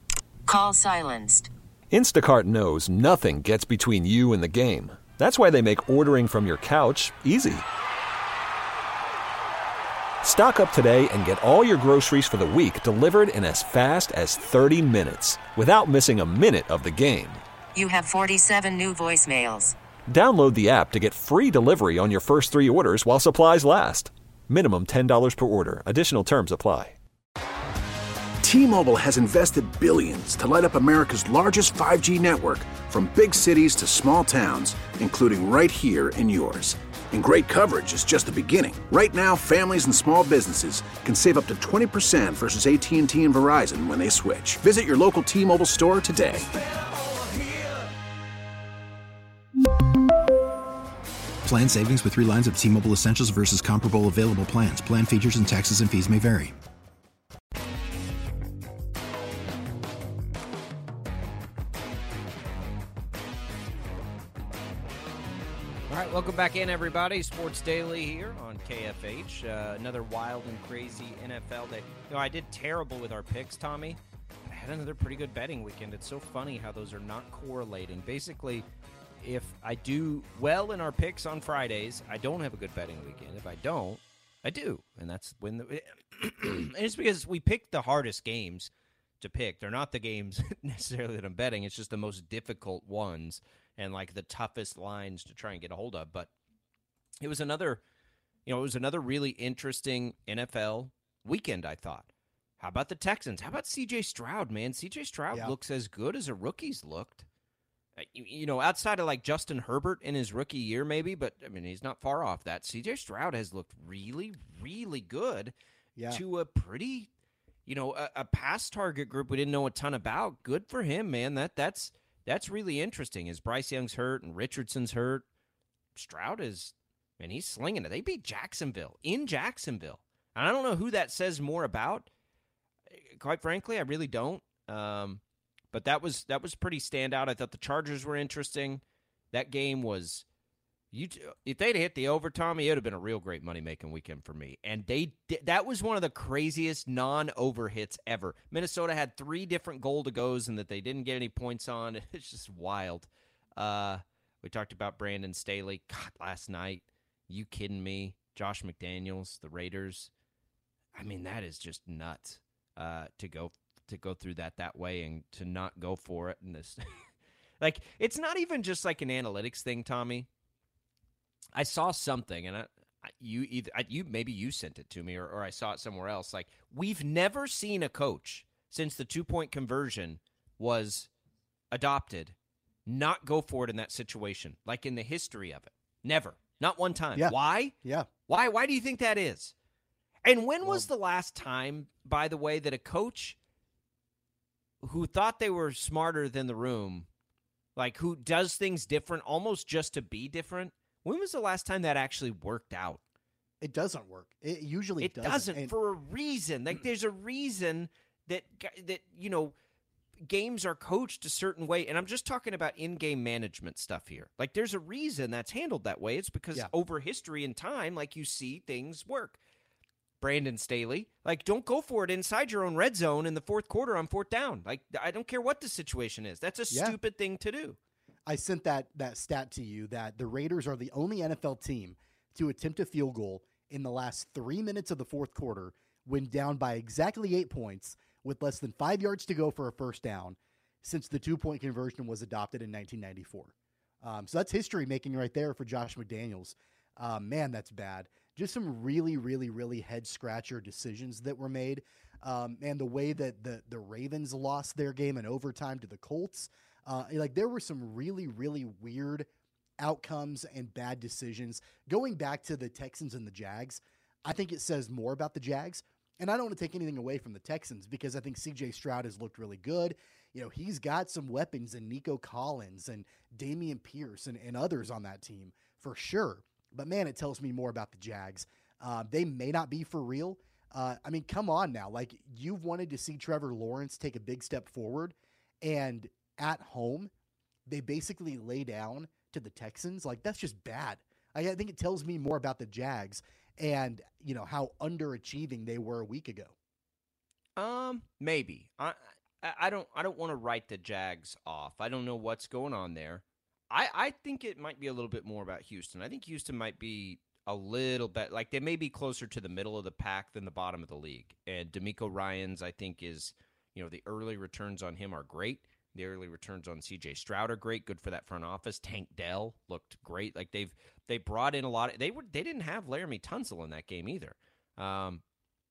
Call silenced. Instacart knows nothing gets between you and the game. That's why they make ordering from your couch easy. Stock up today and get all your groceries for the week delivered in as fast as 30 minutes without missing a minute of the game. You have 47 new voicemails. Download the app to get free delivery on your first three orders while supplies last. Minimum $10 per order. Additional terms apply. T-Mobile has invested billions to light up America's largest 5G network from big cities to small towns, including right here in yours. And great coverage is just the beginning. Right now, families and small businesses can save up to 20% versus AT&T and Verizon when they switch. Visit your local T-Mobile store today. Plan savings with three lines of T Mobile Essentials versus comparable available plans. Plan features and taxes and fees may vary. Welcome back in, everybody. Sports Daily here on KFH. Uh, another wild and crazy NFL day. You know, I did terrible with our picks, Tommy. I had another pretty good betting weekend. It's so funny how those are not correlating. Basically, if I do well in our picks on Fridays, I don't have a good betting weekend. If I don't, I do, and that's when the. it's because we picked the hardest games to pick. They're not the games necessarily that I'm betting. It's just the most difficult ones and like the toughest lines to try and get a hold of. But it was another, you know, it was another really interesting NFL weekend. I thought. How about the Texans? How about C.J. Stroud? Man, C.J. Stroud Yeah. looks as good as a rookie's looked. Uh, You, you know, outside of like Justin Herbert in his rookie year, maybe, but I mean, he's not far off that. C.J. Stroud has looked really, really good Yeah. to a pretty, you know, a, a pass target group we didn't know a ton about. Good for him, man. That that's that's really interesting. Is Bryce Young's hurt and Richardson's hurt, Stroud is, and he's slinging it. They beat Jacksonville in Jacksonville, and I don't know who that says more about. Quite frankly, I really don't. Um, but that was that was pretty standout. I thought the Chargers were interesting. That game was you if they'd hit the over, Tommy, it would have been a real great money making weekend for me. And they that was one of the craziest non over hits ever. Minnesota had three different goal to goes and that they didn't get any points on. It's just wild. Uh, we talked about Brandon Staley. God, last night, you kidding me? Josh McDaniels, the Raiders. I mean, that is just nuts. Uh, to go to go through that that way and to not go for it and this, like, it's not even just like an analytics thing, Tommy. I saw something, and I, you either I, you maybe you sent it to me, or, or I saw it somewhere else. Like we've never seen a coach since the two point conversion was adopted not go for it in that situation, like in the history of it. Never, not one time. Yeah. Why? Yeah. Why? Why do you think that is? And when was the last time, by the way, that a coach who thought they were smarter than the room, like who does things different almost just to be different, when was the last time that actually worked out? It doesn't work. It usually it doesn't. doesn't, And- for a reason. Like there's a reason that that you know games are coached a certain way, and I'm just talking about in-game management stuff here. Like there's a reason that's handled that way. It's because Yeah. over history and time, like you see things work. Brandon Staley, like don't go for it inside your own red zone in the fourth quarter on fourth down. Like I don't care what the situation is. That's a Yeah. stupid thing to do. I sent that that stat to you that the Raiders are the only NFL team to attempt a field goal in the last three minutes of the fourth quarter when down by exactly eight points with less than five yards to go for a first down since the two point conversion was adopted in 1994. Um, so that's history making right there for Josh McDaniels. Uh, man, that's bad. Just some really, really, really head scratcher decisions that were made. Um, and the way that the, the Ravens lost their game in overtime to the Colts. Uh, like there were some really, really weird outcomes and bad decisions. Going back to the Texans and the Jags, I think it says more about the Jags. And I don't want to take anything away from the Texans because I think CJ Stroud has looked really good. You know, he's got some weapons in Nico Collins and Dameon Pierce and, and others on that team for sure. But man, it tells me more about the Jags. Uh, they may not be for real. Uh, I mean, come on now. Like, you've wanted to see Trevor Lawrence take a big step forward, and at home, they basically lay down to the Texans. Like, that's just bad. I, I think it tells me more about the Jags and, you know, how underachieving they were a week ago. Um, maybe. I I, don't I don't want to write the Jags off. I don't know what's going on there. I I think it might be a little bit more about Houston. I think Houston might be a little bit like they may be closer to the middle of the pack than the bottom of the league. And DeMeco Ryans, I think, is you know the early returns on him are great. The early returns on CJ Stroud are great. Good for that front office. Tank Dell looked great. Like they've they brought in a lot. Of, they were they didn't have Laremy Tunsil in that game either. Um,